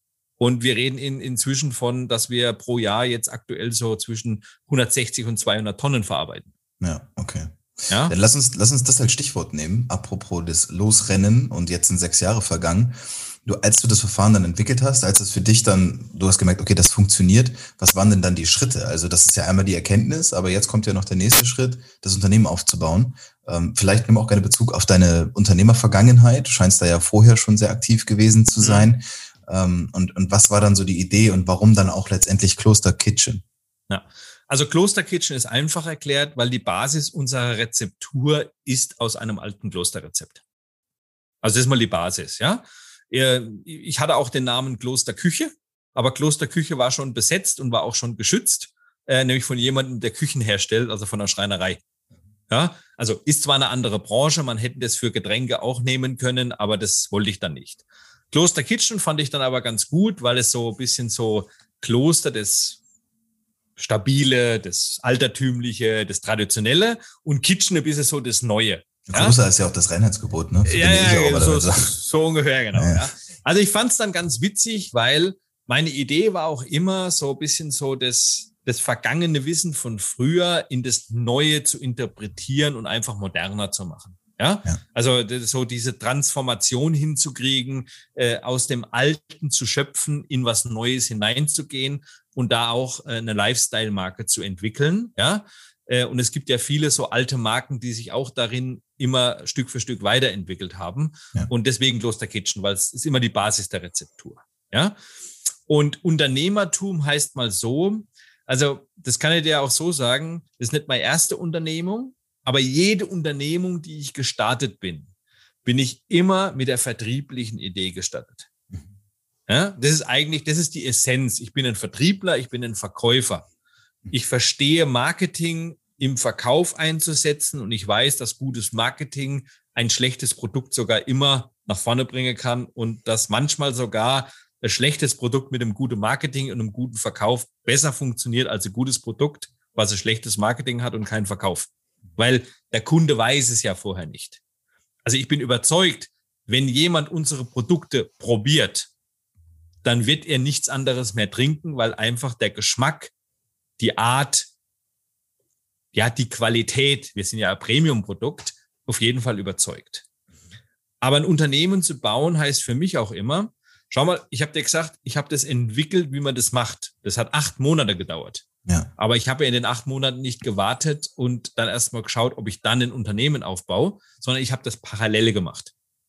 Und wir reden in, inzwischen von, dass wir pro Jahr jetzt aktuell so zwischen 160 und 200 Tonnen verarbeiten. Ja, okay. Ja? Dann lass uns, lass uns das als Stichwort nehmen, apropos des Losrennen und jetzt sind sechs Jahre vergangen. Du, als du das Verfahren dann entwickelt hast, als es für dich dann, du hast gemerkt, okay, das funktioniert, was waren denn dann die Schritte? Also das ist ja einmal die Erkenntnis, aber jetzt kommt ja noch der nächste Schritt, das Unternehmen aufzubauen. Ähm, vielleicht nimm auch gerne Bezug auf deine Unternehmervergangenheit. Du scheinst da ja vorher schon sehr aktiv gewesen zu mhm. sein. Mhm. Ähm, und, und was war dann so die Idee und warum dann auch letztendlich Kloster Kitchen? Ja, also Kloster Kitchen ist einfach erklärt, weil die Basis unserer Rezeptur ist aus einem alten Klosterrezept. Also das ist mal die Basis, ja. Ich hatte auch den Namen Klosterküche, aber Klosterküche war schon besetzt und war auch schon geschützt, äh, nämlich von jemandem, der Küchen herstellt, also von einer Schreinerei. Ja, also ist zwar eine andere Branche, man hätte das für Getränke auch nehmen können, aber das wollte ich dann nicht. Kloster Kitchen fand ich dann aber ganz gut, weil es so ein bisschen so Kloster das Stabile, das Altertümliche, das Traditionelle und Kitchen ein bisschen so das Neue. Kloster ja? ist ja auch das Reinheitsgebot, ne? Ja, ja, so, so, ungefähr, genau. Ja. ja. Also ich fand es dann ganz witzig, weil meine Idee war auch immer so ein bisschen so das, das vergangene Wissen von früher in das Neue zu interpretieren und einfach moderner zu machen. Ja, ja. also so diese Transformation hinzukriegen, äh, aus dem Alten zu schöpfen, in was Neues hineinzugehen und da auch äh, eine Lifestyle-Marke zu entwickeln. Ja, und es gibt ja viele so alte Marken, die sich auch darin immer Stück für Stück weiterentwickelt haben. Ja. Und deswegen Kloster Kitchen, weil es ist immer die Basis der Rezeptur. Ja. Und Unternehmertum heißt mal so, also das kann ich dir auch so sagen, das ist nicht meine erste Unternehmung, aber jede Unternehmung, die ich gestartet bin, bin ich immer mit der vertrieblichen Idee gestartet. Mhm. Ja, das ist eigentlich, das ist die Essenz. Ich bin ein Vertriebler, ich bin ein Verkäufer. Ich verstehe Marketing im Verkauf einzusetzen. Und ich weiß, dass gutes Marketing ein schlechtes Produkt sogar immer nach vorne bringen kann und dass manchmal sogar ein schlechtes Produkt mit einem guten Marketing und einem guten Verkauf besser funktioniert als ein gutes Produkt, was ein schlechtes Marketing hat und keinen Verkauf. Weil der Kunde weiß es ja vorher nicht. Also ich bin überzeugt, wenn jemand unsere Produkte probiert, dann wird er nichts anderes mehr trinken, weil einfach der Geschmack, die Art, ja, die Qualität, wir sind ja ein Premium-Produkt, auf jeden Fall überzeugt. Aber ein Unternehmen zu bauen heißt für mich auch immer, schau mal, ich habe dir gesagt, ich habe das entwickelt, wie man das macht. Das hat acht Monate gedauert. Ja. Aber ich habe ja in den acht Monaten nicht gewartet und dann erstmal geschaut, ob ich dann ein Unternehmen aufbaue, sondern ich habe das parallel gemacht.